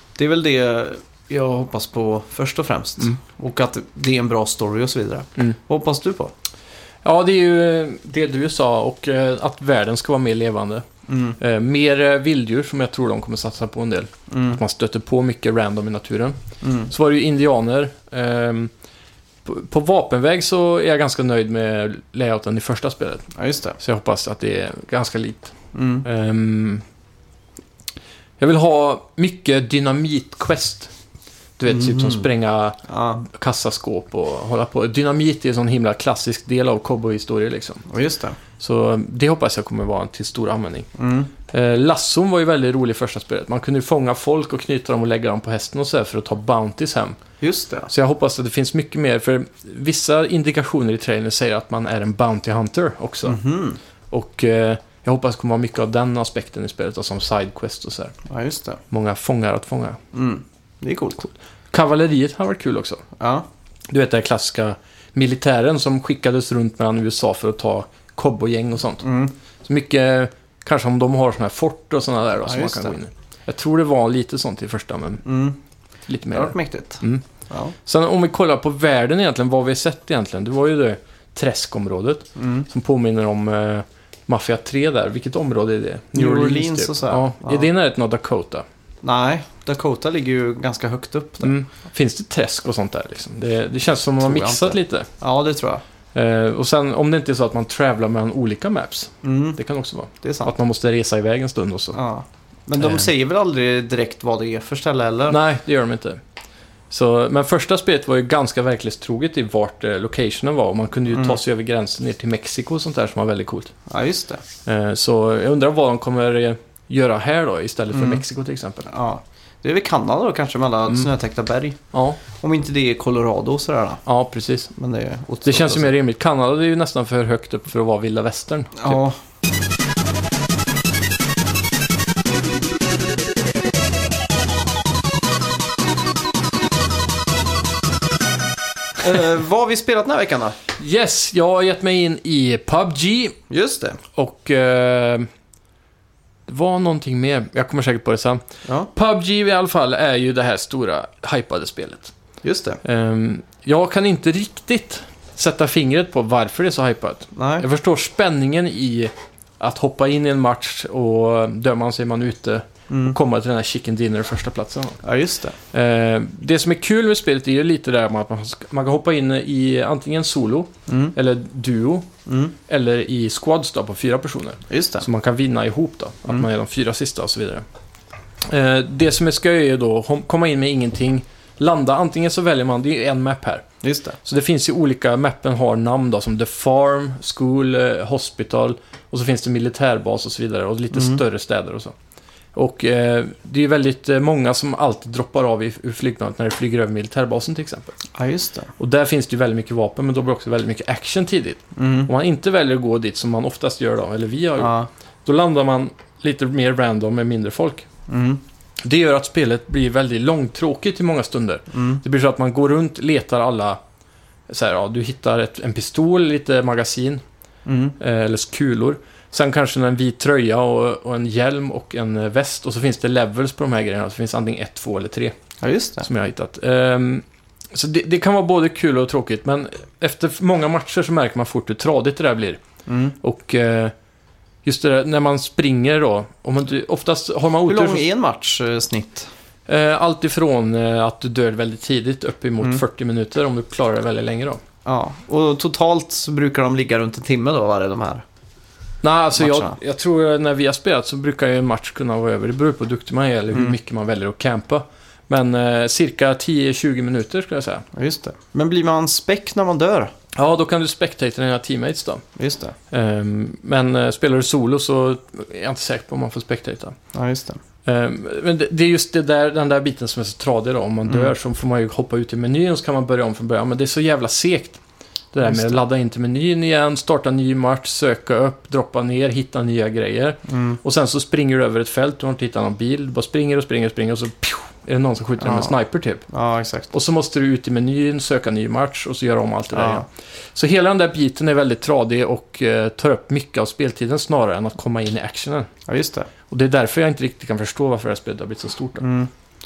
Det är väl det jag hoppas på först och främst. Mm. Och att det är en bra story och så vidare. Mm. Vad hoppas du på? Ja, det är ju eh, det du sa och eh, att världen ska vara mer levande. Mm. Eh, Mer eh, vilddjur som jag tror de kommer satsa på en del. Mm. Att man stöter på mycket random i naturen. Mm. Så var det ju indianer. Ehm, På, på vapenväg så är jag ganska nöjd med layouten i första spelet. Ja, just det. Så jag hoppas att det är ganska likt. Mm. Ehm, jag vill ha mycket dynamit-quest. Du vet, typ som Mm. spränga Ja, kassaskåp och hålla på. Dynamit är en sån himla klassisk del av cowboyhistorier liksom. och just det. Så eh, det hoppas jag kommer vara till stor användning. Mm. Eh, Lasson var ju väldigt rolig i första spelet. Man kunde ju fånga folk och knyta dem och lägga dem på hästen och sådär för att ta Bounties hem. Just det. alltså. Så jag hoppas att det finns mycket mer, för vissa indikationer i trailern säger att man är en Bounty Hunter också. Mhm. Och eh, jag hoppas det kommer vara mycket av den aspekten i spelet, alltså som sidequest och sådär. Ja, just det. Många fångar att fånga. Mm. Det är coolt. Kavalleriet har varit kul också. Ja. Du vet den här klassiska militären som skickades runt mellan USA för att ta cowboygäng och sånt. Mm. Så mycket, kanske om de har sådana här fort och sådana där då, Ja, som man just kan det. gå in i. Jag tror det var lite sånt i första, men Mm. lite Det mer. har varit mäktigt. Mm. Ja. Sen om vi kollar på världen egentligen, vad vi har sett egentligen. Det var ju det träskområdet Mm. som påminner om eh, Mafia 3 där. Vilket område är det? typ. New Orleans och så här. Ja, Ja. Är det i närheten av Dakota? Nej, Dakota ligger ju ganska högt upp där. Mm. Finns det träsk och sånt där liksom? Det, det känns som att man har Tror jag mixat inte. lite. Ja, det tror jag. Eh, och sen om det inte är så att man travlar mellan olika maps. Mm. Det kan också vara. Det är sant. Att man måste resa iväg en stund och så. Ja. Men de Eh. säger väl aldrig direkt vad det är för ställe heller? Nej, det gör de inte. Så, men första spelet var ju ganska verklighetstroget i vart eh, locationen var. Och man kunde ju Mm. ta sig över gränsen ner till Mexiko och sånt där som var väldigt coolt. Ja, just det. Eh, så jag undrar vad de kommer eh, göra här då istället för Mm. Mexiko till exempel. Ja. Det är väl Kanada då kanske med alla Mm. snötäckta berg. Ja, Om inte det är Colorado och sådär. då. ja precis. Men det är otroligt. Det känns ju mer rimligt. Kanada är ju nästan för högt upp för att vara vilda västern. typ. Ja. Eh, vad har vi spelat den här veckan då? Yes, jag har gett mig in i PubG Just det. och... Eh, det var någonting mer. Jag kommer säkert på det sen. Ja, PubG i alla fall är ju det här stora hypade spelet. just det. Ehm, jag kan inte riktigt sätta fingret på varför det är så hypat. Nej. Jag förstår spänningen i att hoppa in i en match och döma sig man ute Mm. och komma till den här chicken dinner första platsen. Ja, just det. Ehm, det som är kul med spelet är ju lite där med att man, ska- man kan hoppa in i antingen solo Mm. eller duo Mm. eller i squads då på fyra personer. Just det. Så man kan vinna ihop då, att Mm. man är de fyra sista och så vidare. Eh, det som är skoj är ju då hom- komma in med ingenting, landa. Antingen så väljer man, det är ju en map här. Just det. Så det finns ju olika, mappen har namn då som The Farm, School, eh, Hospital och så finns det militärbas och så vidare och lite Mm. större städer och så. Och eh, det är ju väldigt eh, många som alltid droppar av i, ur flygplanet när det flyger över militärbasen till exempel. Ja, just det. Och där finns det ju väldigt mycket vapen men då blir det också väldigt mycket action tidigt. Mm. Om man inte väljer att gå dit som man oftast gör då, eller vi har gjort, Ja. då landar man lite mer random med mindre folk. Mm. Det gör att spelet blir väldigt långtråkigt i många stunder. Mm. Det blir så att man går runt, letar alla... Så här, ja, du hittar ett, en pistol, lite magasin Mm. eh, eller kulor. Sen kanske en vit tröja och, och en hjälm och en eh, väst. Och så finns det levels på de här grejerna. Så finns antingen ett, två eller tre Ja, just det. som jag har hittat. Ehm, så det, det kan vara både kul och tråkigt, men efter många matcher så märker man fort hur tradigt det där blir. Mm. Och eh, just det där, när man springer då. Om man, du- oftast har man Hur otur lång så är en match eh, snitt? Eh, Allt ifrån eh, att du dör väldigt tidigt upp emot Mm. 40 minuter om du klarar det väldigt länge då. Ja, och totalt så brukar de ligga runt en timme då, var det de här? Nej, alltså jag, Matcherna. jag tror när vi har spelat så brukar ju en match kunna vara över. Det beror på hur duktig man är eller hur Mm. mycket man väljer att campa. Men eh, cirka 10-20 minuter skulle jag säga. Ja, just det. Men blir man späck när man dör? Ja, då kan du spectata dina teammates då. Just det. Ehm, men eh, spelar du solo så är jag inte säker på om man får spectata. Ja, just det. Ehm, men det, det är just det där, den där biten som är så tradig då. Om man Mm. dör så får man ju hoppa ut i menyn och så kan man börja om från början. Men det är så jävla segt. Det där Just med att det. ladda in till menyn igen, starta en ny match, söka upp, droppa ner, hitta nya grejer. Mm. Och sen så springer du över ett fält, du har inte hittat någon bil, du bara springer och springer och springer och så pju, är det någon som skjuter dig med Ja. sniper typ. Ja, exakt. Och så måste du ut i menyn, söka ny match och så göra om allt det där Ja. igen. Så hela den där biten är väldigt tradig och eh, tar upp mycket av speltiden snarare än att komma in i actionen. Ja, just det. Och det är därför jag inte riktigt kan förstå varför det här spelet har blivit så stort. då. Mm.